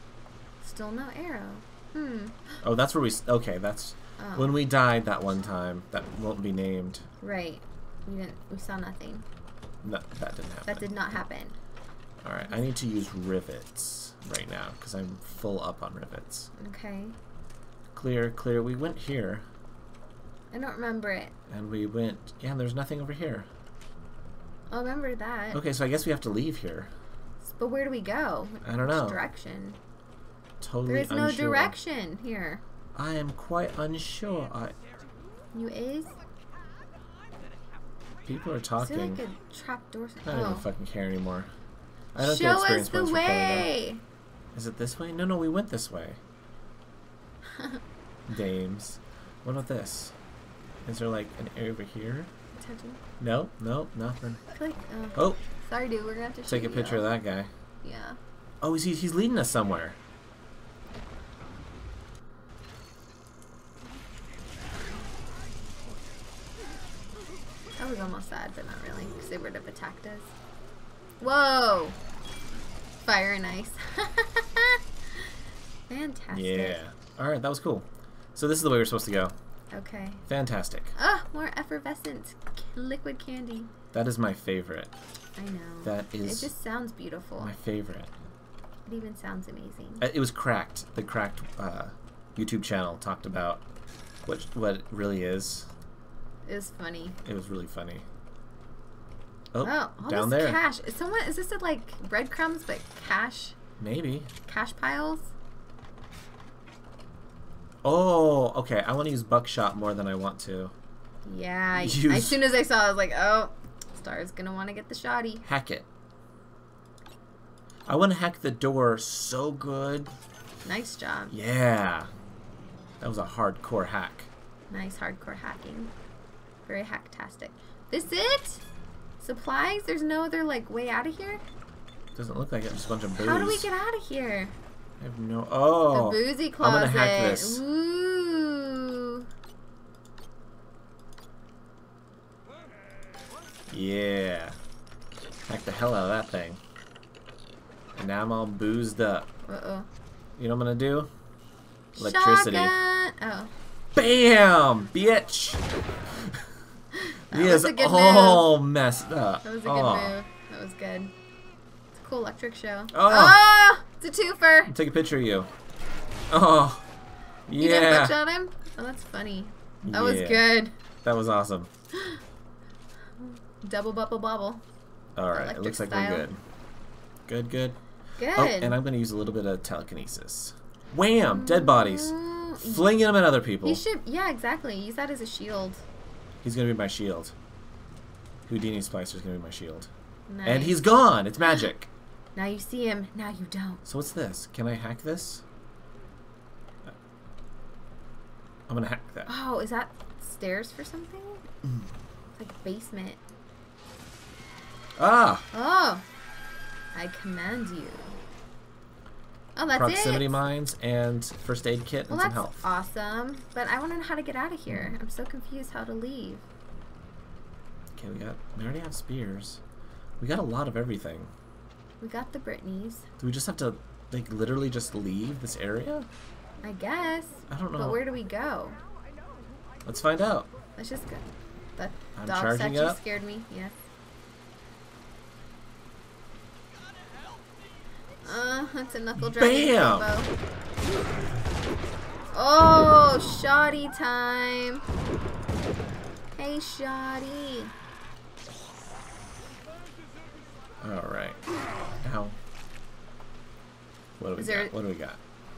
Still no arrow. Hmm. Oh, that's where we. Okay, that's Oh. when we died that one time. That won't be named. Right. We didn't. We saw nothing. No, that didn't happen. That did not happen. All right, I need to use rivets right now because I'm full up on rivets. Okay. Clear, clear. We went here I don't remember it. and we went. Yeah, there's nothing over here. I'll remember that. Okay, so I guess we have to leave here. But where do we go? I don't Which know. direction? totally There is no unsure. direction here. I am quite unsure. I, You is? people are talking. Is there like a trap door? I don't even Oh. fucking care anymore. I don't Show us the points for killing them. way. Is it this way? No, no, we went this way. Dames. What about this? Is there like an area over here? Attention. No, no, nothing. Like, oh. Oh, Sorry, dude. We're gonna have to take a picture of that guy. Yeah. Oh, he's, he's leading us somewhere. That was almost sad, but not really, because they would have attacked us. Whoa! Fire and ice. Fantastic. Yeah. Alright, that was cool. So this is the way we're supposed to go. Okay. Fantastic. Ah, more effervescent liquid candy. That is my favorite. I know. That is. It just sounds beautiful. my favorite. It even sounds amazing. Uh, It was cracked. The cracked uh, YouTube channel talked about what what it really is. It was funny. It was really funny. Oh, Oh, down this there. cash. Is someone is this a, like breadcrumbs but cash Maybe. cash piles? Oh, okay. I want to use buckshot more than I want to. Yeah. I, Use- as soon as I saw, it, I was like, oh, Star's gonna want to get the shoddy. Hack it. I want to hack the door so good. Nice job. Yeah. That was a hardcore hack. Nice hardcore hacking. Very hacktastic. This it? Supplies? There's no other like way out of here? Doesn't look like it. Just a bunch of booze. How do we get out of here? I have no. Oh. the boozy I'm closet. gonna hack this. Ooh. Yeah. Hack the hell out of that thing. And now I'm all boozed up. Uh oh. You know what I'm gonna do? Electricity. Shotgun. Oh. Bam! Bitch! That he was is a good all messed up. That was a good Oh. move. That was good. It's a cool electric show. Oh. Ah! It's a twofer. Take a picture of you. Oh. Yeah. You didn't Yeah. buckshot him? Oh, that's funny. That was good. That was awesome. Double bubble bobble. Alright, it looks like style. we're good. Good, good. Good. Oh, and I'm gonna use a little bit of telekinesis. Wham! Dead bodies. Mm, Flinging them at other people. He should, yeah, exactly. Use that as a shield. He's gonna be my shield. Houdini Splicer's gonna be my shield. Nice. And he's gone! It's magic! Now you see him. Now you don't. So what's this? Can I hack this? I'm gonna hack that. Oh, is that stairs for something? Mm. It's like basement. Ah! Oh, I command you. Oh, that's Proximity it. mines and first aid kit Well, and some that's health. awesome. But I want to know how to get out of here. I'm so confused how to leave. Okay, we got. We already have spears. We got a lot of everything. We got the Britneys, Do we just have to, like, literally just leave this area? I guess. I don't know. But where do we go? Let's find out. Let's just go. That I'm dog statue up. scared me. Yes. Uh, that's a knuckle dragon Bam! combo. Oh, shoddy time. Hey, shoddy. Alright. Ow. What do we Is got? there- What do we got?